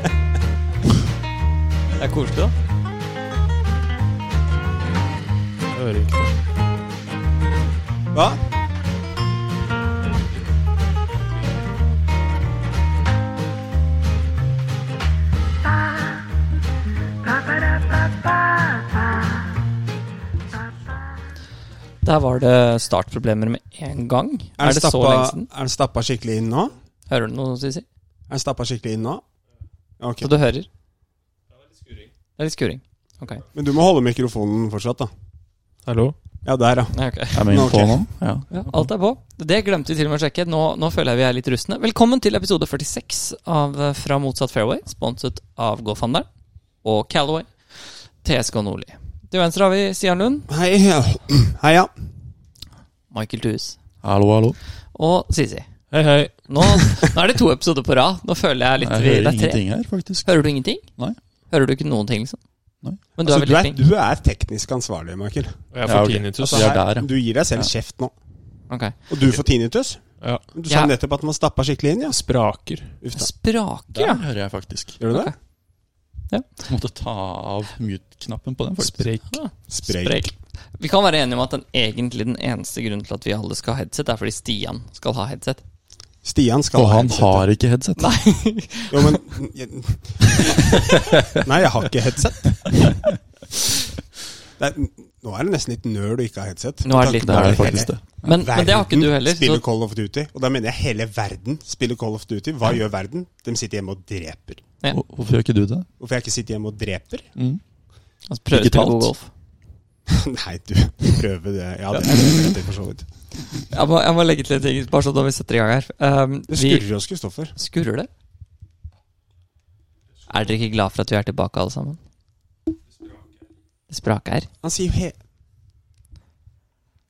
Det er koselig, da. Jeg hører ikke det. Hva? Der var det startproblemer med en gang. Er, Er det så lenge den siden? stappa skikkelig inn nå? Hører du noe, Sisi? Er den stappa skikkelig inn nå? Ok. Så du hører? Det er litt skuring. Ok. Men du må holde mikrofonen fortsatt, da. Hallo? Ja, der, ja. Nei, ok. Er min Ok. på nå? Ja. Ja, alt er på. Det glemte vi til og med å sjekke. Nå, nå føler jeg vi er litt rustne. Velkommen til episode 46 av eh, Fra motsatt fairway, sponset av GoFunderen og Calaway, TSK Nordli. Til venstre har vi Sian Lund, Hei, ja. Hei, ja. Michael Thues Hallo, hallo. og Sisi. Hei, hei. Nå, nå er det to episoder på rad. Nå føler jeg litt Jeg vi, hører det er tre. ingenting her, faktisk. Hører du ingenting? Nei. Hører du ikke noen ting, liksom? Nei. Men du Altså, er du, veldig er, flink. du er teknisk ansvarlig, Michael. Og jeg Ja, får ok. tinnitus. Altså, Vi er her- der, ja. Du gir deg selv Ja. kjeft nå. Ok. Og du får tinnitus. Ja. Du sa Ja. nettopp at den var stappa skikkelig inn, ja. Spraker. Uff da. Spraker, Der ja. hører jeg faktisk. Gjør du det? Måtte ta av mute-knappen på den. faktisk. Sprek. Sprek. Vi kan være enige om at den egentlig den eneste grunnen til at vi alle skal ha headset, er fordi Stian skal ha headset. Stian skal Og ha han headset. har ikke headset. Nei. Jo, men jeg- Nei, jeg har ikke headset. Det er, nå er det nesten litt nøl å ikke ha headset. Nå er det litt Det er dårlig. det faktisk det. Men, men det har ikke du heller. Spiller Så, Call of Duty. Og da mener jeg hele verden spiller Call of Duty. Hva gjør verden? De sitter hjemme og dreper. Ja. Hvor- Hvorfor gjør ikke du det? Mm. Hvorfor jeg ikke sitter hjemme og dreper? altså, prøv å spille digitalt. god golf. Nei, du prøver det. Ja, det er det for så vidt. Jeg må, jeg må legge til en ting, bare sånn at vi setter i gang her. Um, Det vi skurrer hos Kristoffer. skurrer det. Er dere ikke glad for at vi er tilbake, alle sammen? Det spraker her. Han sier jo he...